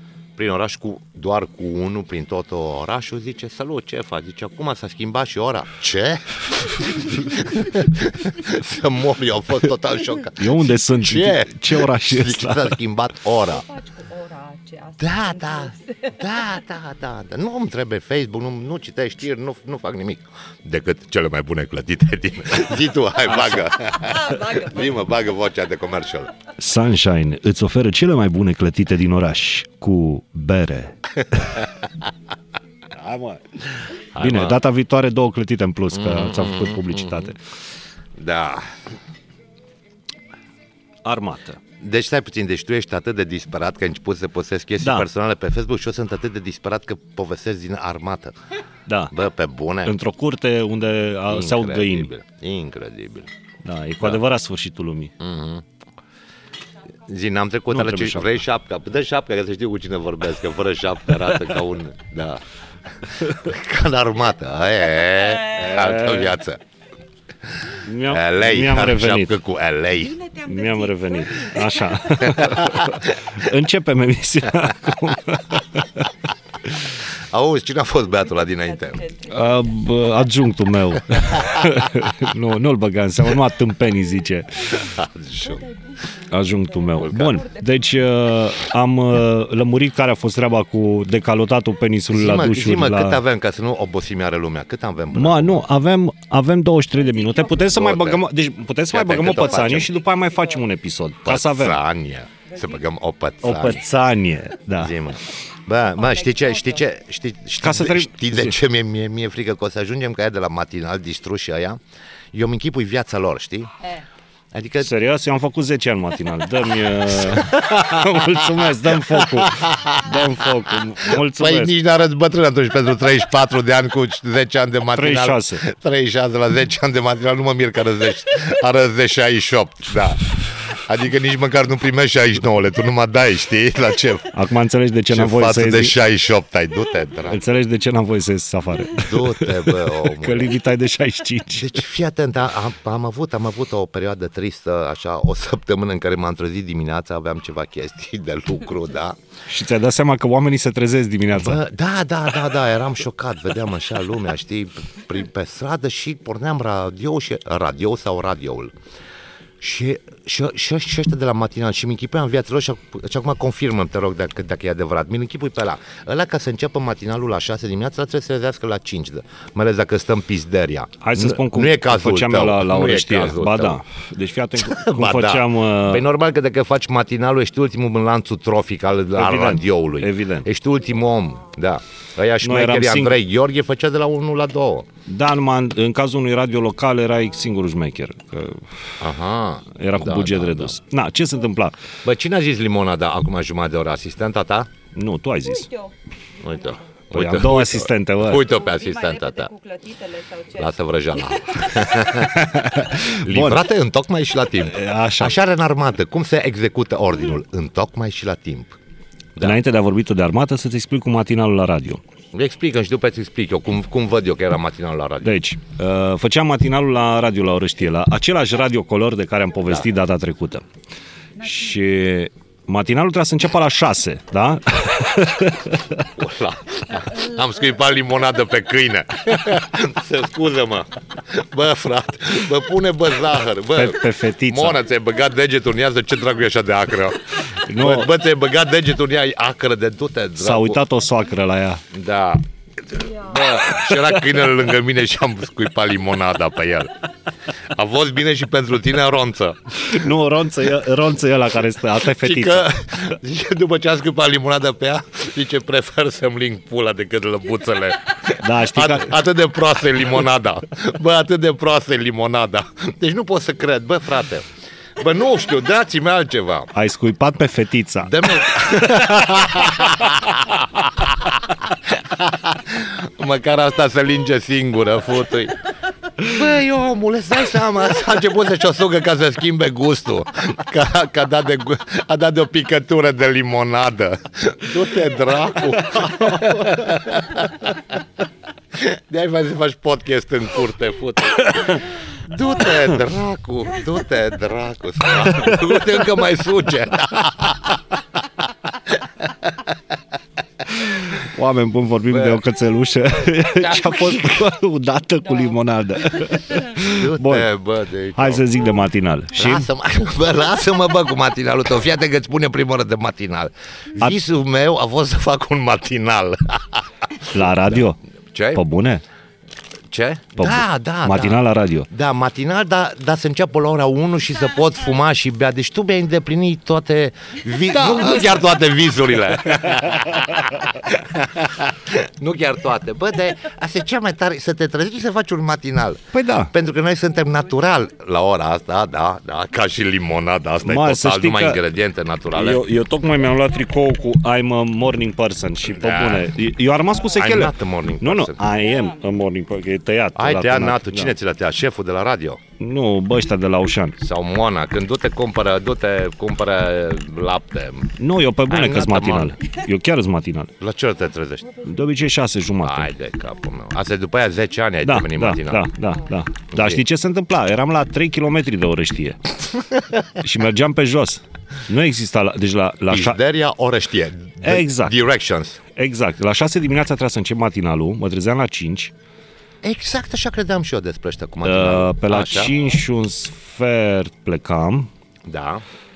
prin oraș, cu, doar cu unul prin tot orașul, zice, salut, ce faci? Zice, acum s-a schimbat și ora. Ce? Să mor, eu am fost total șocat. Eu unde sunt? Ce? Ce oraș e Zice, ăsta? s-a schimbat ora. Faci cu ora aceasta. Da, da, da, da, da, da. Nu îmi trebuie Facebook, nu, nu citești știri, nu, nu fac nimic. Decât cele mai bune clătite din... Zi tu, hai, bagă. Zi, mă, bagă vocea de comercial. Sunshine îți oferă cele mai bune clătite din oraș cu bere. Hai, Da, mă. Mm-hmm. Bine, data viitoare două clătite în plus, că ți-am făcut publicitate. Da. Armată. Deci stai puțin, deci tu ești atât de disperat că început să postezi chestii Da. da. personale pe Facebook și eu sunt atât de disperat că povestesc din armată. Da. Bă, pe bune. Într-o curte unde a, se aud găini. Incredibil, Incredibil. Da, e cu adevărat sfârșitul lumii. Zi, n-am trecut Nu nu ala trebuie ce șapca. vrei șapca. Dă șapca ca să știu cu cine vorbesc, că fără șapca arată ca un... Da. ca în armată. Aia e, e, altă viață. Mm. Mi-am, LA, mi-am am revenit. șapcă cu LA. Bine te-am Mi-am găsit. revenit. Așa. Începem emisiunea acum. Auzi, cine a fost băiatul ăla dinainte? A, bă, Adjunctul meu. nu, nu-l băga în seamă, numai tâmpenii zice. Adjunctul meu. Bun, deci uh, am uh, lămurit care a fost treaba cu decalotatul penisului la Zi-mă, dușuri. zi-mă la... cât avem, ca să nu obosim iară lumea. Cât avem până Mă, nu, avem, avem 23 de minute. Putem să mai Două, băgăm, deci putem să mai Iată băgăm o cât o pățanie facem. și după aia mai facem un episod. Ca să avem. Pățanie. Să băgăm o O pățanie. pățanie, da. Zi, mă. Bă, mă, știi ce, știi ce, știi, știi, Ca să de, trec- știi de zi. ce mi-e, mie, mie frică că o să ajungem ca aia de la matinal distruși aia? Eu îmi închipui viața lor, știi? E. Adică Serios, eu am făcut 10 ani matinal. Dă-mi... uh, Mulțumesc, dăm focul. Dăm focul. Mulțumesc. Păi nici n-arăți bătrân atunci pentru 34 de ani cu 10 ani de matinal. 36. 36 la 10 ani de matinal, nu mă mir că arăți, arăți de 68, da. Adică nici măcar nu primești 69 tu nu mă dai, știi, la ce, Acum înțelegi de ce, ce n-am voie să față ies... de din- 68 ai, du-te, dracu. Înțelegi de ce n-am voie să ies afară. Du-te, bă, Că omule. limita e de 65. Deci fii atent, a- am, am, avut, am avut o perioadă tristă, așa, o săptămână în care m-am trezit dimineața, aveam ceva chestii de lucru, da? Și ți-ai dat seama că oamenii se trezesc dimineața. Bă, da, da, da, da, eram șocat, vedeam așa lumea, știi, prin, pe stradă și porneam radio și radio sau radioul. Și, și, și, și ăștia de la matinal și mi închipuiam viața lor și, ac- și acum confirmă te rog, dacă, dacă e adevărat. Mi-l închipui pe ăla. Ăla ca să înceapă matinalul la 6 dimineața, ăla trebuie să se trezească la 5, de, mai ales dacă stăm pizderia. Hai să Nu- spun cum nu e cazul făceam tău. eu la, la nu e orăștie. cazul Ba tău. da. Deci fii atent cum- cum Ba da. făceam... uh, Păi normal că dacă faci matinalul ești ultimul în lanțul trofic al, al Evident, radioului. evident. Ești ultimul om, da. Aia și Noi mai eram singuri. Andrei Gheorghe făcea de la 1 la 2. Da, numai în, în cazul unui radio local erai singurul șmecher, că Aha. era cu da, buget da, redus. Da. Na, ce se întâmpla? Da. Bă, cine a zis limonada acum jumătate de oră? Asistenta ta? Nu, tu ai zis. Uite-o, Uite. Păi am două asistente, bă. Uite-o pe vii mai asistenta repede ta. cu clătitele sau ce? da. Lasă vrăjeala. Livrate în tocmai și la timp. Așa. Așa renarmată. Cum se execută ordinul? În tocmai și la timp. Da. Înainte de a vorbi tu de armată, să-ți explic cu matinalul la radio. Explică și după îți explic eu cum, cum văd eu că era matinal la radio. Deci, uh, făceam matinalul la radio la Orăștie, la același radio color de care am povestit da. data trecută. Și matinalul trebuia să înceapă la 6, da? Ăla. Am scuipat limonadă pe câine. Să scuză-mă. Bă, frate, bă, pune bă zahăr. Bă, Pe- pe fetiță. Mona, ți-ai băgat degetul în ea, zice, ce dracu e așa de acră? Nu. Nu. Bă, bă, ți-ai băgat degetul în ea, e acră de du-te, dracu. S-a uitat o soacră la ea. Da. Bă, și era câinele lângă mine și am scuipat limonada pe el. A fost bine și pentru tine, Ronță. Nu, ronță e, ronță e la care stă, asta e Și fetița. că, zice, după ce am scuipat limonada pe ea, zice, prefer să-mi ling pula decât lăbuțele. Da, știi că... At- atât de proastă e limonada. Bă, atât de proastă e limonada. Deci nu pot să cred, bă, frate. Bă, nu știu, dați-mi altceva. Ai scuipat pe fetița. Dă-mi... Măcar asta să linge singură, futui. Băi, omule, stai seama, a început să-și o sugă ca să schimbe gustul. Ca, ca a dat de, gu- a dat de o picătură de limonadă. Du-te, dracu! De-ai faci să faci podcast în curte, fute. Du-te, dracu, du-te, dracu, stai. du-te încă mai suge. Oameni buni, vorbim Bă. de o cățelușă și a fost udată da. cu limonadă. Du-te, Bun. bă, de aici. Hai să zic de matinal. Și... Și Lasă-mă, bă, lasă-mă, bă, cu matinalul tău. Fii atent că îți pune prima oră de matinal. Visul meu a fost să fac un matinal. la radio? Ce ai? Pe bune? Ce? Pe Da, bu- da, Matinal da. la radio. Da, matinal, dar da, să înceapă la ora 1 și să pot fuma și bea. Deci tu mi-ai îndeplinit toate, vi- da. nu, nu chiar toate visurile. nu chiar toate. Bă, dar asta e cea mai tare, să te trezești și să faci un matinal. Păi da. Pentru că noi suntem natural la ora asta, da, da, ca și limonada, asta Mă, e să total, știi numai că ingrediente naturale. Eu, eu tocmai mi-am luat tricou cu I'm a morning person și pe Da. bune. Eu am rămas cu sechele. I'm not a morning nu, nu, person. I am a morning person, că e tăiat. Hai la te ia tânăr. da. Natu, cine ți l-a tăiat? Șeful de la radio? Nu, bă, ăștia de la Ușan. Sau Moana, când du-te cumpără, du-te cumpără lapte. Nu, eu pe bune I'm că-s not a matinal. Eu chiar sunt matinal. La ce oră te trezești? De obicei șase jumate. Hai de capul meu. Asta e după aia 10 ani ai Da, devenit da, matinal. da, da, da. Dar știi ce se întâmpla? Eram la 3 km de orăștie și mergeam pe jos. Nu exista, la, deci la, la șa- Pizderia orăștie. The- Exact. Directions. exact, la 6 dimineața trebuia să încep matinalul, mă trezeam la 5, Exact așa credeam și eu despre ăștia cu matinal. uh, pe la Da. Așa. 5 și un sfert plecam, Da.